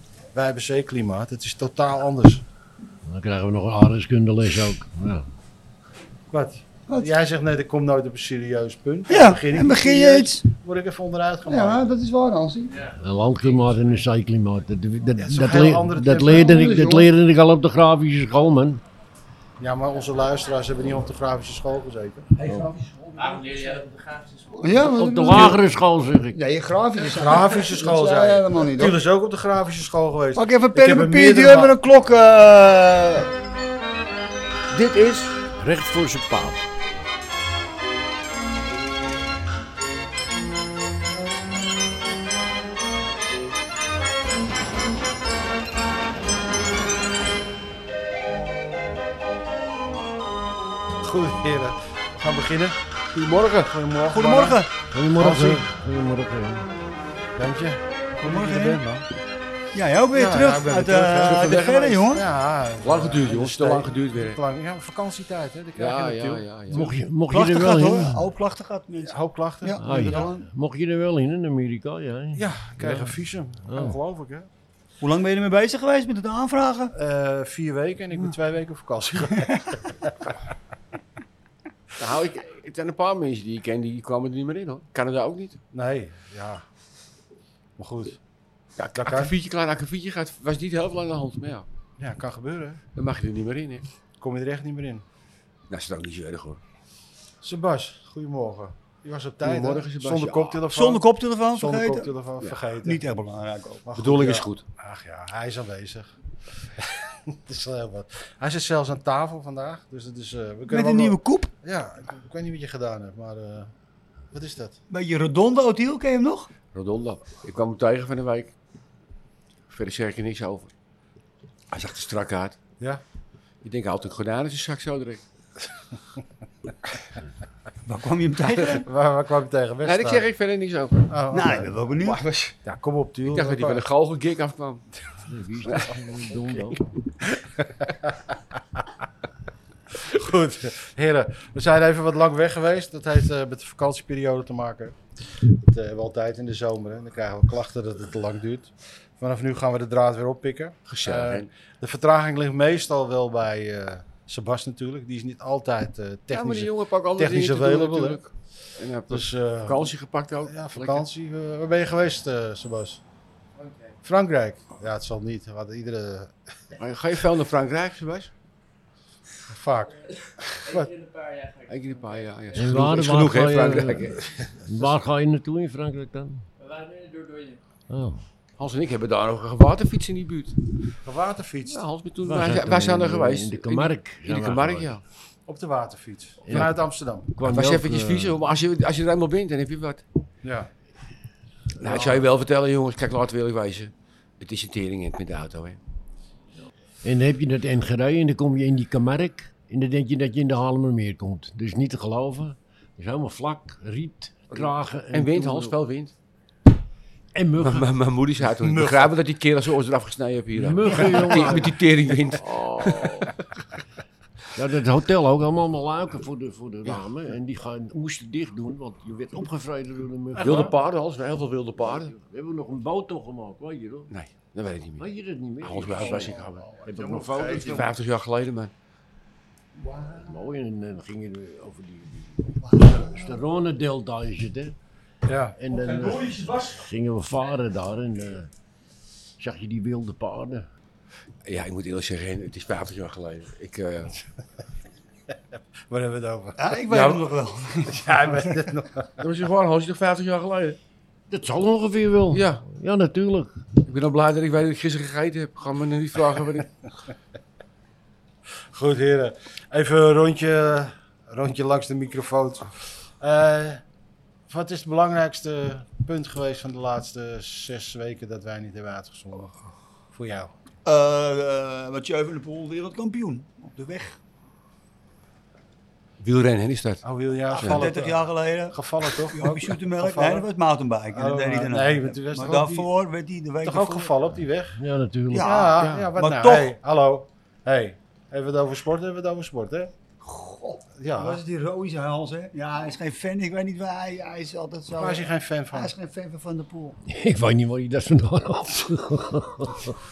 Wij hebben zeeklimaat. Het is totaal anders. Dan krijgen we nog een aardrijkskundeles ook. Ja. Wat? Wat? Jij zegt net, ik kom nooit op een serieus punt. Dan Ja, en begin je serieus, iets. Word ik even onderuit gemaakt. Ja, dat is waar, Hansie. Een landklimaat en een zeeklimaat. Dat, dat, dat, is een dat heel leer- andere dat tempo. leerde ik, Anders, dat joh. leerde ik al op de grafische school, man. Ja, maar onze luisteraars hebben niet op de grafische school gezeten. Waarom leer jij dat op de grafische school? Ja, wat- Op de lagere school, zeg ik. Nee, grafisch. Grafische school Dat zijn. zei je helemaal niet, hoor. Tiel is ook op de grafische school geweest. Pak even Ik pen en heb er papier, die meerdere hebben gehad. een klok. eh. Dit is... Recht voor zijn paap. Goed, heren. We gaan beginnen. Goedemorgen. Goedemorgen. Goedemorgen. Goedemorgen. Hansie. Goedemorgen. mannen. Dank je. Goedemorgen, Dat je er bent, man. Ja, jij ook weer Ja, ja, terug ik ben uit weer terug. eh, Terug uit van de weg verre, geweest. jongen. Ja, Lang geduurd, joh. jongens. Te lang geduurd weer. Lang, ja, vakantietijd, hè? Dat krijg Ja, je ja, natuurlijk. ja. Mocht je, mocht je Klachten er gehad wel hoor. in? Hoop klachten gehad mensen. Hoop klachten. Ja. Ah, ja. Nederland. Mocht je er wel in, in Amerika? Ja. Ja, ik krijg Ja. een visum. Oh. Ongelooflijk, hè? Hoe lang ben je ermee bezig geweest met het aanvragen? Eh, vier weken en ik ben twee weken op vakantie geweest. Nou, ik, het zijn een paar mensen die ik ken, die kwamen er niet meer in hoor. Canada ook niet. Nee, ja. Maar goed. Ja, Dat kan. akkefietje, klein akkefietje gaat, was niet heel veel aan de hand. Maar ja, Ja, kan gebeuren. hè. dan mag je er niet meer in hè. Kom je er echt niet meer in. Dat is het ook niet zo erg hoor. Sebas, goedemorgen. Je was op tijd. hè? Goedemorgen, Sebas. Zonder Ja. koptelefoon. Zonder koptelefoon Zonder vergeten? koptelefoon vergeten. Niet echt belangrijk ook. Maar Bedoeling ja. is goed. Ach ja, hij is aanwezig. Het is wel heel wat. Hij zit zelfs aan tafel vandaag. Dus het is, eh, we kunnen Met wel- een nieuwe koep. Ja, ik, ik weet niet wat je gedaan hebt, maar eh, wat is dat? Beetje redondo, Otiel, ken je hem nog? Rodondo. Ik kwam hem tegen van de week. Verder zeg ik er niks over. Hij zag er strak uit. Ja. Ik denk, hij had een gordijn in zijn zak zo direct. Waar kwam je hem tegen? Waar, waar kwam je tegen? Nee, ik zeg ik verder niks over. Oh, oké. nou, ik ben wel benieuwd. Ja, kom op, Tiel. Ik dacht dat hij van de goochelgig afkwam. Wie is dat? Dom dan. Goed. Heren, we zijn even wat lang weg geweest. Dat heeft eh, met de vakantieperiode te maken. Dat eh, hebben we altijd in de zomer. Hè. Dan krijgen we klachten dat het te lang duurt. Vanaf nu gaan we de draad weer oppikken. Gezellig. Eh, hè? De vertraging ligt meestal wel bij eh Sebas natuurlijk. Die is niet altijd eh ja, maar die technisch. jongen pak andere technisch dingen te doen available, hè? natuurlijk. En hij heeft dus dus, eh, vakantie gepakt ook. Ja, vakantie. Eh, waar ben je geweest, eh Sebas? Frankrijk. Ja, het zal niet. Want iedere... Lekker. Ga je veel naar Frankrijk, Sebas? Vaak. Wat? In een paar jaar ga ik. Ik in een paar jaar. Ja, is En genoeg, waar- is eh, waar genoeg ga hè, je- Frankrijk. hè? Waar ga je naartoe in Frankrijk dan? We waren nu door door je. Oh. Hans en ik hebben daar nog een waterfiets in die buurt. Een waterfiets. Ja, Hans, maar toen, Waar wij, zijn wij, toen? zijn er In- geweest. in de Camargue In, zijn de wij Camargue, geweest. ja. Op de waterfiets. Ja. Vanuit Amsterdam. Het Kwam was je ook, eventjes eh, vies, hoor, maar als je, als je er eenmaal bent, dan heb je wat. Ja. Nou, ik zou je wel vertellen, jongens. Kijk, laten we eerlijk wezen. Het is een tering met de auto, hè. En dan heb je dat eind gereden en dan kom je in die Camargue. En dan denk je dat je in de Halemermeer komt. Dus niet te geloven. Het is helemaal vlak, riet, kragen. En wind, Hans, veel wind. En muggen. Maar maar- mijn moeder zei toen, ik begrijp wel dat die kerel zijn oors eraf gesneden heeft hier. hè. Muggen, jongen. Oh. Met die teringwind. Ja, dat hotel ook allemaal allemaal luiken voor de, voor de ramen. En die gaan, moesten dicht doen, want je werd opgevreten door de muggen. Wilde paarden, Hans. Heel veel wilde paarden. We hebben nog een boot toch gemaakt, weet je wel? Nee, dat weet ik niet meer. Weet Oh, je dat niet meer? Hans, bij huis was ik al. Heb ik nog foto's van? 50 jaar geleden, man. Mooi, en dan ging je over die... die Sterone-delta is het, hè? Ja. En dan eh, gingen we varen daar en eh, zag je die wilde paarden. Ja, ik moet eerlijk zeggen, het is 50 jaar geleden. Ik, eh, Waar hebben we het over? Ja, ik weet Ja, hem nog wel. Ja, maar dit nog. dat was gewoon, Hans, toch 50 jaar geleden? Dat zal ongeveer wel. Ja, Ja, natuurlijk. ik ben al blij dat ik weet dat ik gisteren gegeten heb. Ga me niet vragen wat ik... Goed, heren. Even een rondje, rondje langs de microfoon. Eh, wat is het belangrijkste punt geweest van de laatste zes weken dat wij niet hebben uitgezonden? Voor jou. Eh, eh, Mathieu van der Poel, wereldkampioen. Op de weg. Wielrennen is dat. eh, Oh, wil je gevallen? 30 jaar geleden. Gevallen toch? Ja, ook shootermelk. Gevallen. Nee, dat was mountainbiken. Oh, dat deed hij maar- dan nee, ook. maar toen was maar toch ook daarvoor werd hij de week Toch ook ervoor- gevallen op die weg? Ja, natuurlijk. Ja. Ja, ja, wat maar nou? toch. Hey, hallo. Hey, hebben we het over sport? Hebben we het over sport, hè? God. Ja. Was het die Roy zijn hals, hè? Ja, hij is geen fan. Ik weet niet waar hij, hij is altijd zo. Waar is hij geen fan van? Hij is geen fan van Van der Poel. Ik weet niet waar je dat vandaan had.